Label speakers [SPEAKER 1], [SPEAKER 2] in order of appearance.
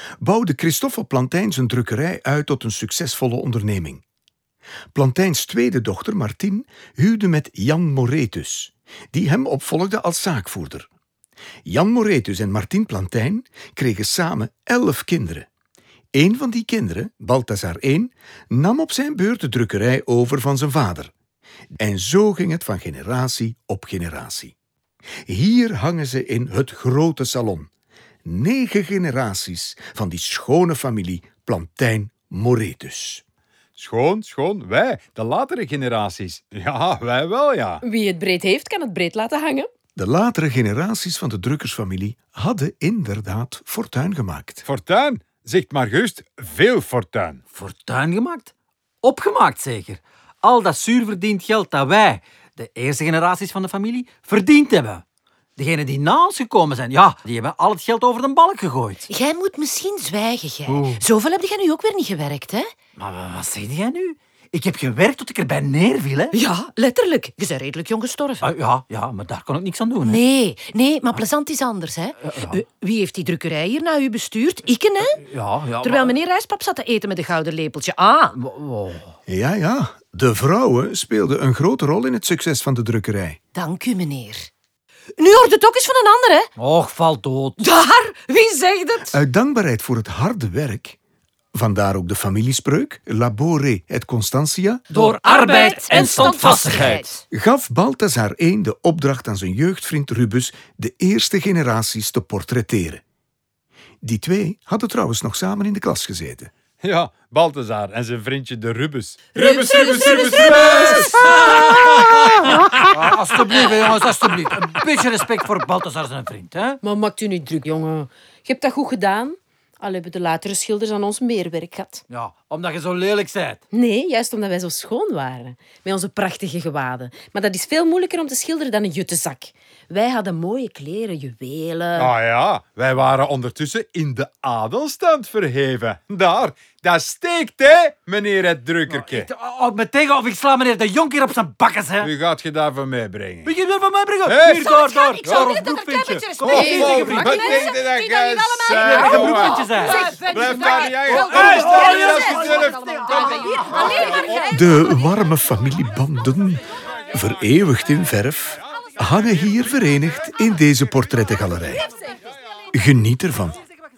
[SPEAKER 1] bouwde Christoffel Plantijn zijn drukkerij uit tot een succesvolle onderneming. Plantijns tweede dochter, Martien, huwde met Jan Moretus, die hem opvolgde als zaakvoerder. Jan Moretus en Martien Plantijn kregen samen elf kinderen. Een van die kinderen, Balthazar I, nam op zijn beurt de drukkerij over van zijn vader. En zo ging het van generatie op generatie. Hier hangen ze in het grote salon. Negen generaties van die schone familie Plantijn Moretus.
[SPEAKER 2] Schoon, schoon, wij, de latere generaties. Ja, wij wel, ja.
[SPEAKER 3] Wie het breed heeft, kan het breed laten hangen.
[SPEAKER 1] De latere generaties van de drukkersfamilie hadden inderdaad fortuin gemaakt.
[SPEAKER 2] Fortuin, zegt maar gerust, veel fortuin.
[SPEAKER 4] Fortuin gemaakt? Opgemaakt zeker. Al dat zuurverdiend geld dat wij, de eerste generaties van de familie, verdiend hebben. Degenen die na ons gekomen zijn, ja, die hebben al het geld over de balk gegooid.
[SPEAKER 5] Jij moet misschien zwijgen, jij. Zoveel heb jij nu ook weer niet gewerkt, hè?
[SPEAKER 4] Maar wa- wat zeg jij nu? Ik heb gewerkt tot ik erbij neerviel, hè?
[SPEAKER 5] Ja, letterlijk. Je bent redelijk jong gestorven.
[SPEAKER 4] Ah, ja, ja, maar daar kon ik niks aan doen. Hè?
[SPEAKER 5] Nee, nee, maar plezant is anders, hè?
[SPEAKER 4] ja.
[SPEAKER 5] Eh, Wie heeft die drukkerij hier naar u bestuurd? Ikken, hè?
[SPEAKER 4] Ja, ja.
[SPEAKER 5] Terwijl
[SPEAKER 4] maar-
[SPEAKER 5] meneer Rijspap zat te eten met een gouden lepeltje. Ah,
[SPEAKER 4] Wo- wo-
[SPEAKER 1] Ja, ja, de vrouwen speelden een grote rol in het succes van de drukkerij.
[SPEAKER 5] dank u, meneer. Nu hoort het ook eens van een ander, hè?
[SPEAKER 4] Och, val dood.
[SPEAKER 5] Daar, wie zegt
[SPEAKER 4] Eh,
[SPEAKER 5] het?
[SPEAKER 1] Uit dankbaarheid voor het harde werk, vandaar ook de familiespreuk Labore et Constantia,
[SPEAKER 4] Door arbeid en standvastigheid.
[SPEAKER 1] gaf Balthazar I de opdracht aan zijn jeugdvriend Rubus de eerste generaties te portretteren. Die twee hadden trouwens nog samen in de klas gezeten.
[SPEAKER 2] Ja, Balthazar en zijn vriendje de Rubus.
[SPEAKER 4] Rubus, Rubus, Rubus, Rubus! Ah, alsjeblieft, hè, jongens, alsjeblieft. Een beetje respect voor Balthazar zijn vriend, hè?
[SPEAKER 3] Maar maakt u niet druk, jongen. Je hebt dat goed gedaan. Al hebben de latere schilders aan ons meer werk gehad.
[SPEAKER 4] Ja, omdat je zo lelijk bent.
[SPEAKER 3] Nee, juist omdat wij zo schoon waren. Met onze prachtige gewaden. Maar dat is veel moeilijker om te schilderen dan een juttenzak. Wij hadden mooie kleren, juwelen.
[SPEAKER 2] Ah ja, wij waren ondertussen in de adelstand verheven. Daar, daar steekt hè, meneer het drukkerke.
[SPEAKER 4] Houd me tegen of ik sla meneer de jonker op zijn bakkes, hè?
[SPEAKER 2] Wie gaat je daarvan meebrengen?
[SPEAKER 4] Begin weer van mij brengen.
[SPEAKER 2] Hey,
[SPEAKER 4] Hier, door, door.
[SPEAKER 5] Ik zou
[SPEAKER 4] door,
[SPEAKER 5] willen dat er een klein beetje
[SPEAKER 4] Kom
[SPEAKER 5] respect
[SPEAKER 4] op,
[SPEAKER 2] Oh,
[SPEAKER 5] is.
[SPEAKER 4] hier, tegen vriend.
[SPEAKER 2] wat
[SPEAKER 5] mensen
[SPEAKER 2] denk je dat
[SPEAKER 5] die dat
[SPEAKER 2] jij
[SPEAKER 5] niet allemaal
[SPEAKER 2] zei,
[SPEAKER 4] Dat je een
[SPEAKER 2] jongen?
[SPEAKER 4] broekventje zijn.
[SPEAKER 2] Blijf daar niet hangen.
[SPEAKER 5] Wel,
[SPEAKER 2] Hey,
[SPEAKER 4] kom,
[SPEAKER 2] sta
[SPEAKER 4] kom,
[SPEAKER 2] hier
[SPEAKER 4] kom,
[SPEAKER 2] als je
[SPEAKER 4] kom,
[SPEAKER 2] zelf-
[SPEAKER 5] Alleen maar jij.
[SPEAKER 1] De warme familiebanden, vereeuwigd in verf, hangen hier verenigd in deze portrettengalerij. Geniet ervan,